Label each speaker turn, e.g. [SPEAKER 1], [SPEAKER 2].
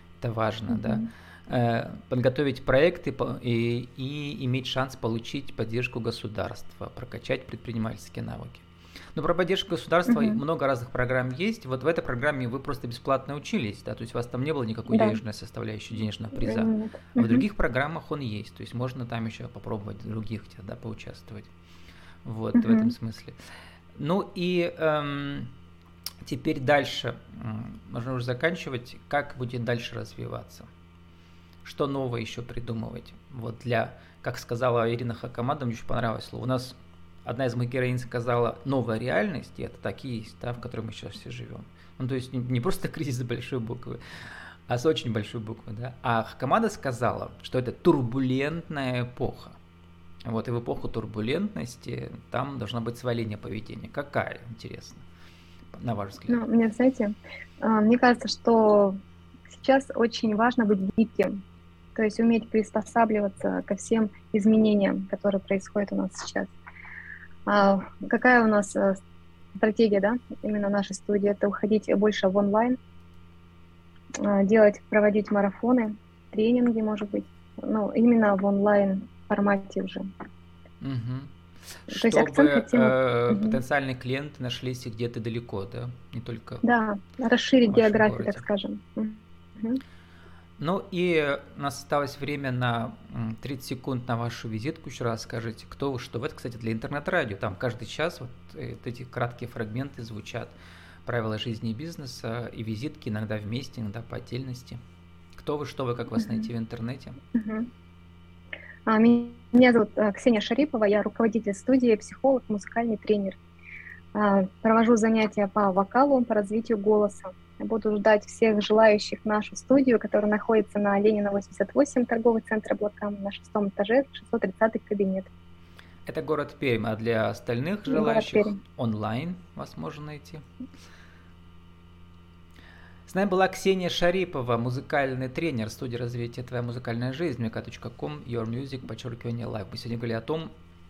[SPEAKER 1] Это важно, mm-hmm. да. Э, подготовить проекты и, и иметь шанс получить поддержку государства, прокачать предпринимательские навыки. Но про поддержку государства угу. много разных программ есть. Вот в этой программе вы просто бесплатно учились, да, то есть у вас там не было никакой да. денежной составляющей, денежного приза. Нет. А в других программах он есть, то есть можно там еще попробовать других да, поучаствовать. Вот, угу. в этом смысле. Ну и эм, теперь дальше, можно уже заканчивать, как будет дальше развиваться? Что новое еще придумывать? Вот для, как сказала Ирина Хакамада, мне очень понравилось слово, у нас одна из моих героинь сказала, новая реальность, и это так и есть, да, в которой мы сейчас все живем. Ну, то есть не, просто кризис большой буквы, а с очень большой буквы, да. А Хакамада сказала, что это турбулентная эпоха. Вот, и в эпоху турбулентности там должна быть своя линия поведения. Какая, интересно, на ваш взгляд?
[SPEAKER 2] Ну, мне, знаете, а, мне кажется, что сейчас очень важно быть гибким, то есть уметь приспосабливаться ко всем изменениям, которые происходят у нас сейчас. А, какая у нас э, стратегия, да, именно нашей студии, это уходить больше в онлайн, а, делать, проводить марафоны, тренинги, может быть, ну, именно в онлайн формате уже.
[SPEAKER 1] Угу. То Чтобы есть акцент хотим... э, угу. потенциальные клиенты нашлись где-то далеко, да, не только.
[SPEAKER 2] Да, расширить географию, городе. так скажем. Угу.
[SPEAKER 1] Ну и у нас осталось время на 30 секунд на вашу визитку. Еще раз скажите, кто вы, что вы. Это, кстати, для интернет-радио. Там каждый час вот, э, вот эти краткие фрагменты звучат. Правила жизни и бизнеса, и визитки иногда вместе, иногда по отдельности. Кто вы, что вы, как вас найти в интернете?
[SPEAKER 2] А, меня зовут э, Ксения Шарипова, я руководитель студии, психолог, музыкальный тренер. А, провожу занятия по вокалу, по развитию голоса. Буду ждать всех желающих в нашу студию, которая находится на Ленина 88, торговый центр Облакам, на шестом этаже, 630 кабинет.
[SPEAKER 1] Это город Пермь, а для остальных желающих онлайн вас можно найти. С нами была Ксения Шарипова, музыкальный тренер студии развития «Твоя музыкальная жизнь», mk.com, your music, подчеркивание live. Мы сегодня говорили о том,